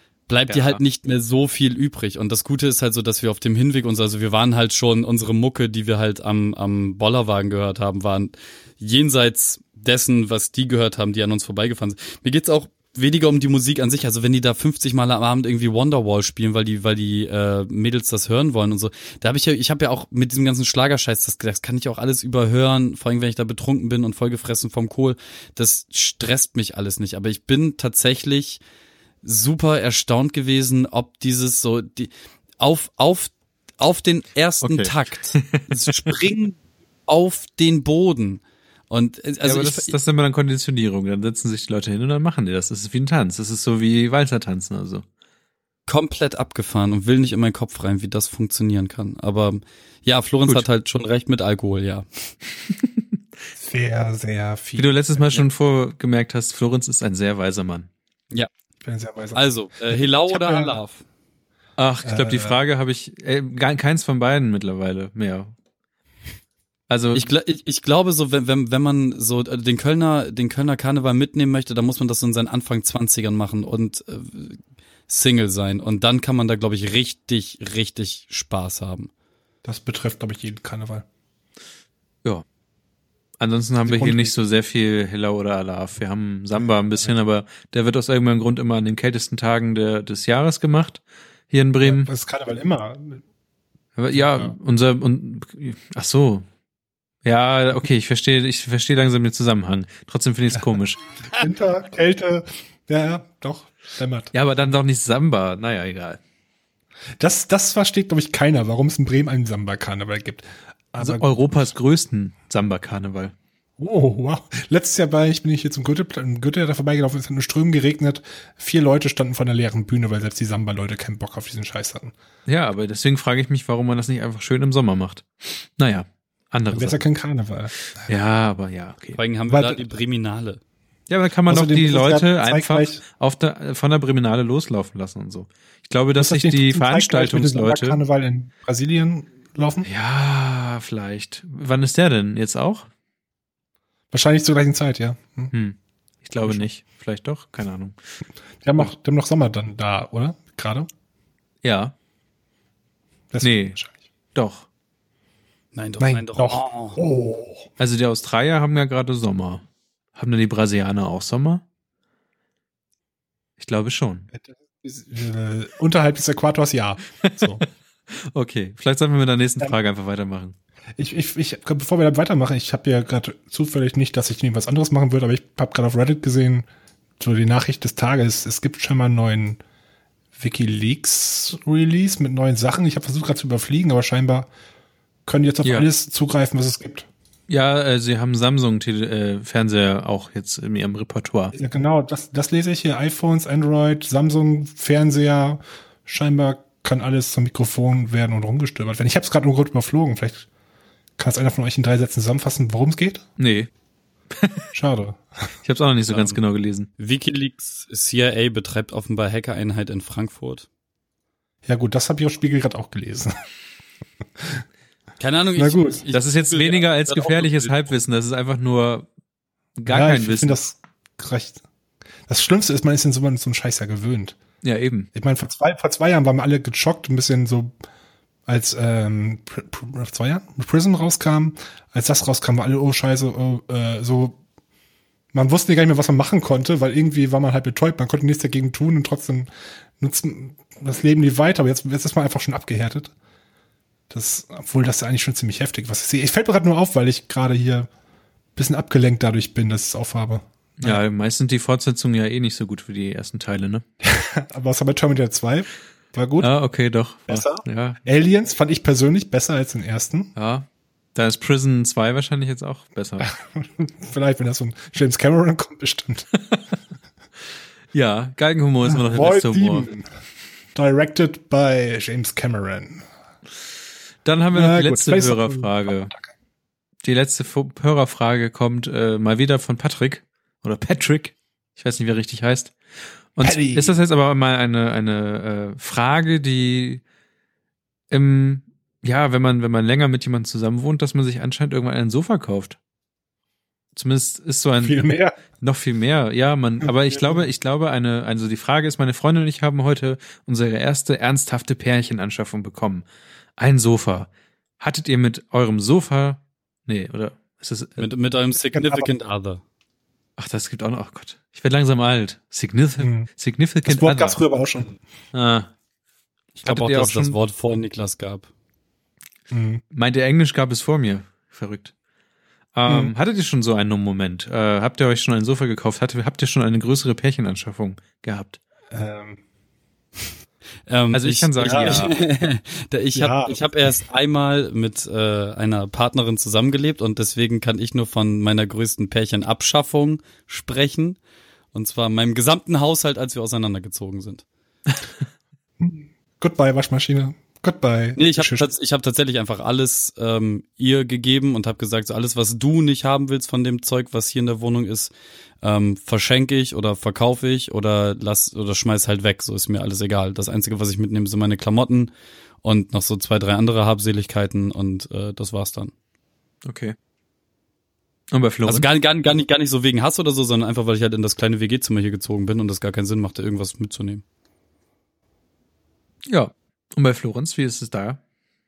bleibt dir Ja. halt nicht mehr so viel übrig. Und das Gute ist halt so, dass wir auf dem Hinweg uns, also wir waren halt schon, unsere Mucke, die wir halt am, am Bollerwagen gehört haben, waren jenseits dessen, was die gehört haben, die an uns vorbeigefahren sind. Mir geht's auch weniger um die Musik an sich. Also wenn die da 50 Mal am Abend irgendwie Wonderwall spielen, weil die, weil die äh, Mädels das hören wollen und so, da habe ich ja, ich habe ja auch mit diesem ganzen Schlagerscheiß, das, das kann ich auch alles überhören, vor allem wenn ich da betrunken bin und vollgefressen vom Kohl. Das stresst mich alles nicht. Aber ich bin tatsächlich super erstaunt gewesen, ob dieses so die auf auf auf den ersten Okay. Takt springen auf den Boden. Und äh, Also ja, aber ich, das, das ist immer dann Konditionierung. Dann setzen sich die Leute hin und dann machen die das. Das ist wie ein Tanz. Das ist so wie Walzer-Tanzen oder so. komplett abgefahren und will nicht in meinen Kopf rein, wie das funktionieren kann. Aber ja, Florenz Gut. hat halt schon recht mit Alkohol, ja. Sehr, sehr viel. Wie du letztes Mal schon vorgemerkt hast, Florenz ist ein sehr weiser Mann. Ich bin sehr weise. Also, äh, Hilau oder ja- Alaf? Ach, ich glaube, die Äh. Frage habe ich äh, keins von beiden mittlerweile mehr. Also Ich, ich, ich glaube so, wenn, wenn, wenn man so äh, den Kölner, den Kölner Karneval mitnehmen möchte, dann muss man das so in seinen Anfang 20ern machen und äh, Single sein. Und dann kann man da, glaube ich, richtig, richtig Spaß haben. Das betrifft, glaube ich, jeden Karneval. ja. Ansonsten haben wir hier nicht so sehr viel Hilla oder Alaf. Wir haben Samba ein bisschen, aber der wird aus irgendeinem Grund immer an den kältesten Tagen der, des Jahres gemacht. Hier in Bremen. Das ist Karneval immer. Aber ja, Ja. unser und ach so. Ja, okay, ich verstehe, ich verstehe langsam den Zusammenhang. Trotzdem finde ich es komisch. Winter, Kälte. Ja, ja, doch. Dämmert. Ja, aber dann doch nicht Samba. Naja, egal. Das, das versteht, glaube ich, keiner, warum es in Bremen einen Samba-Karneval gibt. Also Aber, Europas größten Samba-Karneval. oh, wow. Letztes Jahr war ich, bin ich hier zum Goethe, im Goethe da vorbeigelaufen, es hat nur Strömen geregnet. Vier Leute standen vor einer leeren Bühne, weil selbst die Samba-Leute keinen Bock auf diesen Scheiß hatten. Ja, aber deswegen frage ich mich, warum man das nicht einfach schön im Sommer macht. Naja, andere Sache. kein Karneval. Ja, aber ja, okay. Vor allem haben wir Warte. da die Briminale. Ja, aber da kann man doch die Leute einfach auf der, von der Briminale loslaufen lassen und so. Ich glaube, dass sich das die Veranstaltungsleute. Karneval in Brasilien laufen? Ja, vielleicht. Wann ist der denn? Jetzt auch? Wahrscheinlich zur gleichen Zeit, ja. Hm. Hm. Ich glaube nicht. Vielleicht doch, keine Ahnung. Die haben, auch, die haben noch Sommer dann da, oder? Gerade? Ja, Deswegen Nee. wahrscheinlich. doch. Nein, doch, Nein, nein, doch. doch. Oh. Also die Australier haben ja gerade Sommer. Haben denn die Brasilianer auch Sommer? Ich glaube schon. Äh, unterhalb des Äquators, ja. So. Okay, vielleicht sollten wir mit der nächsten Frage einfach weitermachen. Ich, ich, ich, bevor wir da weitermachen, ich habe ja gerade zufällig nicht, dass ich nie was anderes machen würde, aber ich habe gerade auf Reddit gesehen, so die Nachricht des Tages, es gibt schon mal einen neuen WikiLeaks-Release mit neuen Sachen. Ich habe versucht gerade zu überfliegen, aber scheinbar können jetzt auf Ja. alles zugreifen, was es gibt. Ja, äh, sie haben Samsung-Fernseher auch jetzt in ihrem Repertoire. Ja, genau, das, das lese ich hier. iPhones, Android, Samsung, Fernseher. Scheinbar kann alles zum Mikrofon werden und rumgestöbert werden. Ich habe es gerade nur kurz überflogen. Vielleicht kann es einer von euch in drei Sätzen zusammenfassen, worum es geht? Nee, Schade. ich habe es auch noch nicht so ganz genau gelesen. WikiLeaks CIA betreibt offenbar Hackereinheit in Frankfurt. Ja gut, das habe ich auf Spiegel gerade auch gelesen. Keine Ahnung. Na ich, gut. ich, Das ist jetzt weniger als gefährliches Halbwissen. Das ist einfach nur gar ja, kein ich Wissen. finde das recht. Das Schlimmste ist, man ist in so, so einen Scheiß ja gewöhnt. ja, eben. Ich meine, vor zwei, vor zwei Jahren waren wir alle geschockt, ein bisschen so, als ähm, Pr zwei Jahren Prison rauskam, als das rauskam, war alle, oh Scheiße, oh, äh, so, man wusste gar nicht mehr, was man machen konnte, weil irgendwie war man halt betäubt, man konnte nichts dagegen tun und trotzdem nutzen, das Leben lief weiter, aber jetzt, jetzt ist man einfach schon abgehärtet. Das, obwohl das ja eigentlich schon ziemlich heftig was ich sehe. Ich fällt mir gerade nur auf, weil ich gerade hier ein bisschen abgelenkt dadurch bin, dass ich es aufhabe. Ja, meist sind die Fortsetzungen ja eh nicht so gut für die ersten Teile, ne? Aber was war bei Terminator 2? War gut. Ah, okay, doch. Besser? Ja, Aliens fand ich persönlich besser als den ersten. ja. Da ist Prison 2 wahrscheinlich jetzt auch besser. Vielleicht, wenn das von James Cameron kommt, bestimmt. Ja, Galgenhumor ist immer noch der beste Humor. Directed by James Cameron. Dann haben wir noch die gut, letzte Hörerfrage. Die letzte Hörerfrage kommt äh, mal wieder von Patrick oder Patrick. Ich weiß nicht, wie er richtig heißt. Und Paddy. ist das jetzt aber mal eine eine äh, Frage, die im ja, wenn man wenn man länger mit jemandem zusammen wohnt, dass man sich anscheinend irgendwann ein Sofa kauft. Zumindest ist so ein Viel mehr. noch viel mehr, ja, man, aber ich glaube, ich glaube, eine, also die Frage ist, meine Freundin und ich haben heute unsere erste ernsthafte Pärchenanschaffung bekommen. Ein Sofa. Hattet ihr mit eurem Sofa, nee, oder ist es, äh, Mit, mit einem Significant Other. ach, das gibt auch noch, oh Gott, ich werde langsam alt. Significant, Hm. significant Das Wort gab's other. früher aber auch schon. Ah, Ich glaube auch, dass auch es das Wort vor Niklas gab. Mhm. meint ihr Englisch gab es vor mir? Verrückt. Ähm, Mhm. Hattet ihr schon so einen Moment? Äh, habt ihr euch schon ein Sofa gekauft? Hattet, habt ihr schon eine größere Pärchenanschaffung gehabt? Ähm, Ähm, Also ich kann sagen, ja. ich Ja. habe ich hab erst einmal mit äh, einer Partnerin zusammengelebt und deswegen kann ich nur von meiner größten Pärchenabschaffung sprechen. Und zwar meinem gesamten Haushalt, als wir auseinandergezogen sind. goodbye, Waschmaschine. Goodbye. Nee, ich habe hab tatsächlich einfach alles ähm, ihr gegeben und habe gesagt, so alles, was du nicht haben willst von dem Zeug, was hier in der Wohnung ist, ähm, verschenke ich oder verkaufe ich oder lass oder schmeiß halt weg. So ist mir alles egal. Das Einzige, was ich mitnehme, sind meine Klamotten und noch so zwei, drei andere Habseligkeiten und äh, das war's dann. Okay. Und bei Florenz? Also gar, gar, gar, nicht, gar nicht so wegen Hass oder so, sondern einfach, weil ich halt in das kleine WG-Zimmer hier gezogen bin und das gar keinen Sinn machte, irgendwas mitzunehmen. ja. Und bei Florenz, wie ist es da?